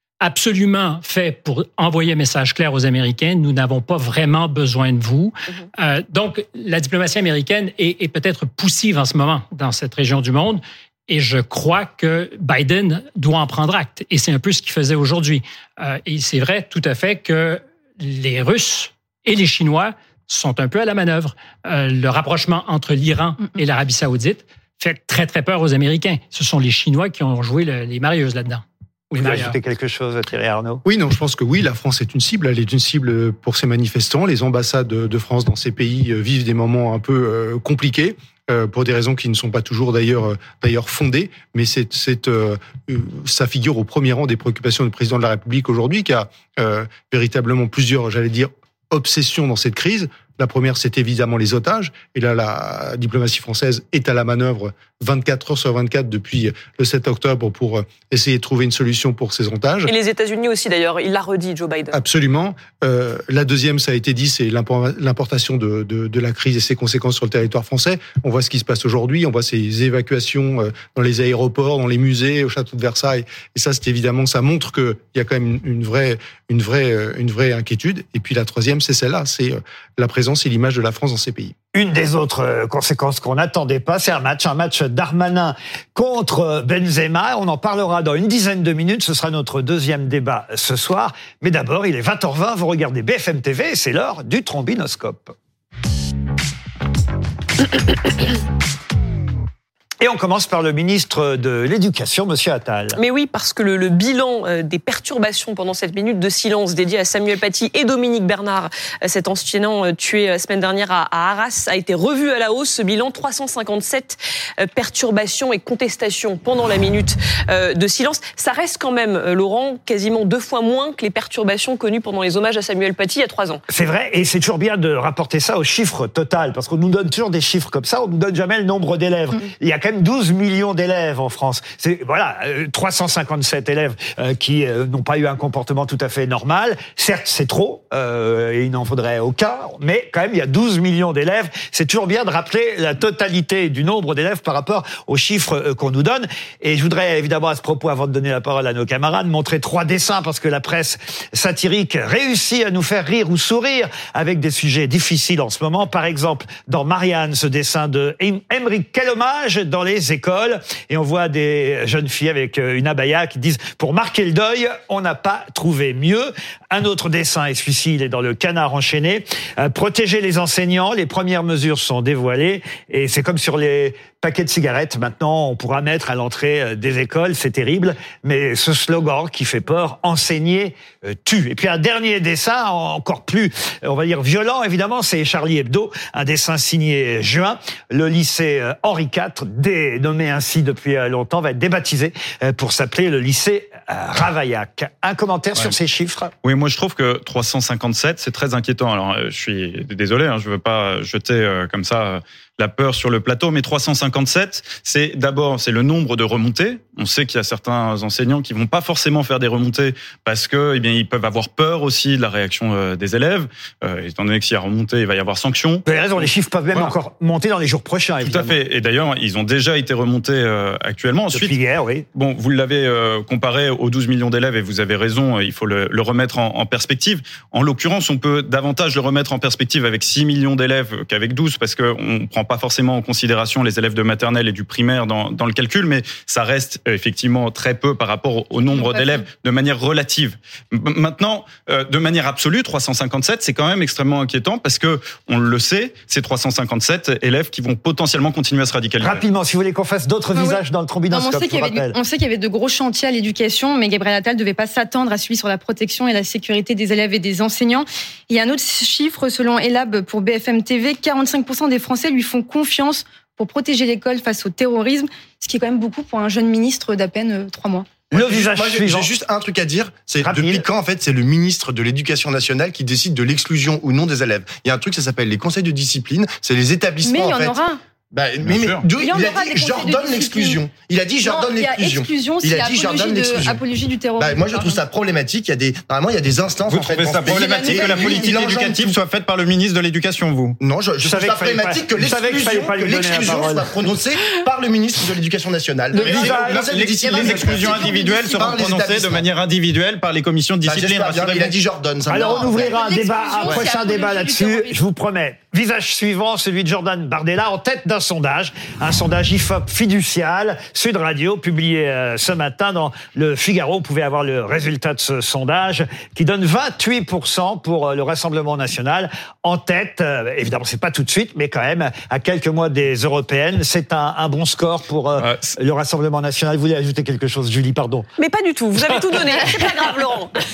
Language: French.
absolument fait pour envoyer un message clair aux Américains. Nous n'avons pas vraiment besoin de vous. Mhm. Euh, donc, la diplomatie américaine est, est peut-être poussive en ce moment dans cette région du monde. Et je crois que Biden doit en prendre acte. Et c'est un peu ce qu'il faisait aujourd'hui. Euh, et c'est vrai tout à fait que les Russes et les Chinois sont un peu à la manœuvre. Euh, le rapprochement entre l'Iran mhm. et l'Arabie saoudite fait très, très peur aux Américains. Ce sont les Chinois qui ont joué les marieuses là-dedans. Vous ajouter quelque chose, Thierry Arnaud? Oui, non, je pense que oui, la France est une cible. Elle est une cible pour ces manifestants. Les ambassades de France dans ces pays euh, vivent des moments un peu euh, compliqués. Euh, pour des raisons qui ne sont pas toujours d'ailleurs d'ailleurs fondées, mais c'est ça figure au premier rang des préoccupations du président de la République aujourd'hui, qui a véritablement plusieurs, j'allais dire, obsessions dans cette crise. La première, c'est évidemment les otages. Et là, la diplomatie française est à la manœuvre 24 heures sur 24 depuis le 7 octobre pour essayer de trouver une solution pour ces otages. Et les États-Unis aussi, d'ailleurs. Il l'a redit, Joe Biden. Absolument. Euh, la deuxième, ça a été dit, c'est l'importation de, de, de, la crise et ses conséquences sur le territoire français. On voit ce qui se passe aujourd'hui. On voit ces évacuations euh, dans les aéroports, dans les musées, au château de Versailles. Et ça, c'est évidemment, ça montre qu'il y a quand même une vraie, une vraie, euh, une vraie inquiétude. Et puis la troisième, c'est celle-là, c'est euh, la présence et l'image de la France dans ces pays. Une des autres euh, conséquences qu'on n'attendait pas, c'est un match, un match d'Armanin contre Benzema. On en parlera dans une dizaine de minutes. Ce sera notre deuxième débat ce soir. Mais d'abord, il est 20h20. Vous regardez BFM TV et c'est l'heure du trombinoscope. Et on commence par le ministre de l'Éducation, Monsieur Attal. Mais oui, parce que le, bilan euh, des perturbations pendant cette minute de silence dédiée à Samuel Paty et Dominique Bernard, euh, cet enseignant euh, tué la semaine dernière à, Arras, a été revu à la hausse. Ce bilan, 357 perturbations et contestations pendant la minute de silence. Ça reste quand même, Laurent, quasiment deux fois moins que les perturbations connues pendant les hommages à Samuel Paty il y a trois ans. C'est vrai, et c'est toujours bien de rapporter ça au chiffre total, parce qu'on nous donne toujours des chiffres comme ça, on nous donne jamais le nombre d'élèves. Mm. Il y a quand 12 millions d'élèves en France. C'est voilà, 357 euh, élèves euh, qui euh, n'ont pas eu un comportement tout à fait normal. Certes, c'est trop, et il n'en faudrait aucun, mais quand même, il y a 12 millions d'élèves. C'est toujours bien de rappeler la totalité du nombre d'élèves par rapport aux chiffres qu'on nous donne. Et je voudrais évidemment à ce propos, avant de donner la parole à nos camarades, montrer trois dessins parce que la presse satirique réussit à nous faire rire ou sourire avec des sujets difficiles en ce moment. Par exemple, dans Marianne, ce dessin de Emmerich, quel hommage dans les écoles et on voit des jeunes filles avec euh, une abaya qui disent pour marquer le deuil, on n'a pas trouvé mieux. Un autre dessin est celui-ci, il est dans le canard enchaîné. Euh, protéger les enseignants, les premières mesures sont dévoilées et c'est comme sur les paquets de cigarettes. Maintenant, on pourra mettre à l'entrée euh, des écoles, c'est terrible, mais ce slogan qui fait peur, enseigner tue. Et puis un dernier dessin encore plus, on va dire violent évidemment, c'est Charlie Hebdo, un dessin signé juin, le lycée Henri IV nommé ainsi depuis euh, longtemps, va être débaptisé euh, pour s'appeler le lycée euh, Ravaillac. Un commentaire sur ces chiffres? Oui, moi je trouve que 357, c'est très inquiétant. Alors je suis désolé, hein, je veux pas jeter comme ça la peur sur le plateau, mais 357, c'est d'abord c'est le nombre de remontées. On sait qu'il y a certains enseignants qui vont pas forcément faire des remontées parce que eh bien ils peuvent avoir peur aussi de la réaction euh, des élèves. Euh, étant donné que s'il y a remontée, il va y avoir sanction. Vous avez raison, les chiffres peuvent même encore monter dans les jours prochains. Évidemment. Tout à fait. Et d'ailleurs, ils ont déjà été remontés euh, actuellement. Ensuite, Depuis hier, oui. Bon, vous l'avez euh, comparé aux 12 millions d'élèves et vous avez raison. Il faut le, le remettre en, en perspective. En l'occurrence, on peut davantage le remettre en perspective avec 6 millions d'élèves qu'avec 12 parce que on prend pas forcément en considération les élèves de maternelle et du primaire dans, dans le calcul, mais ça reste effectivement très peu par rapport au nombre d'élèves de manière relative. Maintenant, de manière absolue, 357, c'est quand même extrêmement inquiétant parce que on le sait, c'est 357 élèves qui vont potentiellement continuer à se radicaliser. Rapidement, si vous voulez qu'on fasse d'autres visages dans le trombinoscope, on sait qu'il y, avait de gros chantiers à l'éducation, mais Gabriel Attal ne devait pas s'attendre à celui sur la protection et la sécurité des élèves et des enseignants. Il y a un autre chiffre, selon Elab pour BFM TV, 45% des Français lui font confiance pour protéger l'école face au terrorisme, ce qui est quand même beaucoup pour un jeune ministre d'à peine euh, trois mois. Le visage J'ai juste un truc à dire. C'est depuis quand, en fait, c'est le ministre de l'Éducation nationale qui décide de l'exclusion ou non des élèves? Il y a un truc, ça s'appelle les conseils de discipline. C'est les établissements. Mais il y en, aura. Bah, mais, mais il, a dit j'ordonne l'exclusion. Il a dit j'ordonne l'exclusion. Il a dit j'ordonne l'exclusion. Apologie du terrorisme. Bah, moi je trouve ça problématique. Il y a des normalement il y a des instances. Vous trouvez ça problématique que la politique éducative soit faite par le ministre de l'Éducation, vous? Non, je, je trouve ça problématique que l'exclusion soit prononcée par le ministre de l'Éducation nationale. Les exclusions individuelles seront prononcées de manière individuelle par les commissions de bah, discipline. Il a dit j'ordonne. Alors on ouvrira un débat, un prochain débat là-dessus. Je vous promets. Visage suivant, celui de Jordan Bardella en tête d'un sondage, un sondage IFOP fiducial, Sud Radio, publié euh, ce matin dans le Figaro. Vous pouvez avoir le résultat de ce sondage qui donne 28% pour euh, le Rassemblement national en tête. Euh, évidemment, c'est pas tout de suite, mais quand même, à quelques mois des européennes, c'est un, bon score pour le Rassemblement national. Vous voulez ajouter quelque chose, Julie, pardon Mais pas du tout. Vous avez tout donné. C'est pas grave, Laurent.